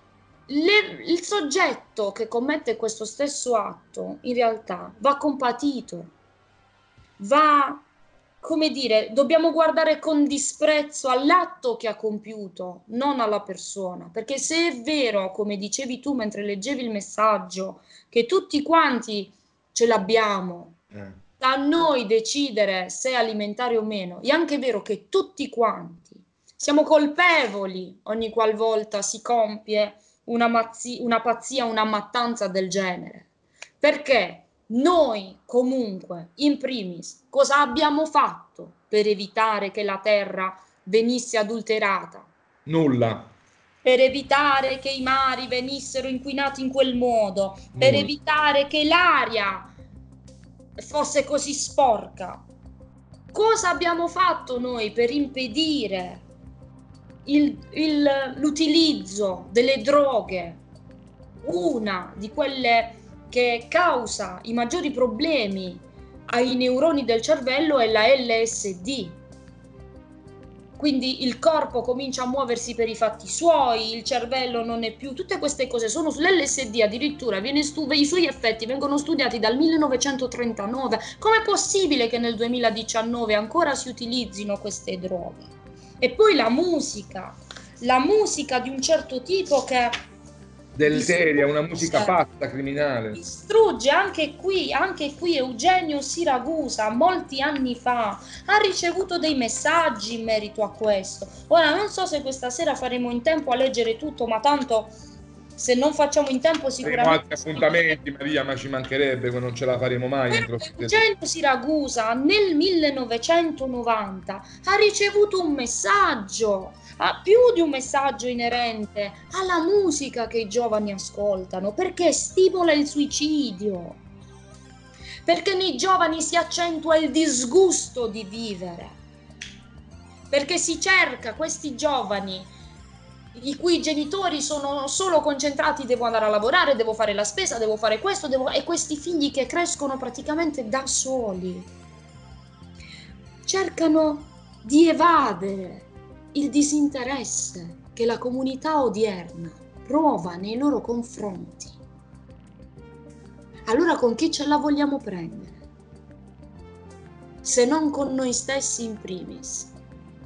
Le, il soggetto che commette questo stesso atto in realtà va compatito va, come dire, dobbiamo guardare con disprezzo all'atto che ha compiuto, non alla persona, perché se è vero, come dicevi tu mentre leggevi il messaggio, che tutti quanti ce l'abbiamo, eh. A noi decidere se alimentare o meno, è anche vero che tutti quanti siamo colpevoli ogni qualvolta si compie una, mazzi- una pazzia, una mattanza del genere. Perché? Noi comunque, in primis, cosa abbiamo fatto per evitare che la terra venisse adulterata? Nulla. Per evitare che i mari venissero inquinati in quel modo, per Nulla. evitare che l'aria fosse così sporca. Cosa abbiamo fatto noi per impedire il, il, l'utilizzo delle droghe? Una di quelle che causa i maggiori problemi ai neuroni del cervello è la LSD. Quindi il corpo comincia a muoversi per i fatti suoi, il cervello non è più, tutte queste cose sono sull'LSD addirittura, stu- i suoi effetti vengono studiati dal 1939. Com'è possibile che nel 2019 ancora si utilizzino queste droghe? E poi la musica, la musica di un certo tipo che deleteria, una musica pazza, criminale. Distrugge anche qui, anche qui Eugenio Siragusa, molti anni fa, ha ricevuto dei messaggi in merito a questo. Ora non so se questa sera faremo in tempo a leggere tutto, ma tanto se non facciamo in tempo sicuramente... Avremo altri appuntamenti Maria, ma ci mancherebbe, non ce la faremo mai. Eugenio Siragusa nel 1990 ha ricevuto un messaggio ha più di un messaggio inerente alla musica che i giovani ascoltano, perché stimola il suicidio, perché nei giovani si accentua il disgusto di vivere, perché si cerca questi giovani i cui genitori sono solo concentrati, devo andare a lavorare, devo fare la spesa, devo fare questo, devo... e questi figli che crescono praticamente da soli cercano di evadere il disinteresse che la comunità odierna prova nei loro confronti. Allora con chi ce la vogliamo prendere? Se non con noi stessi in primis.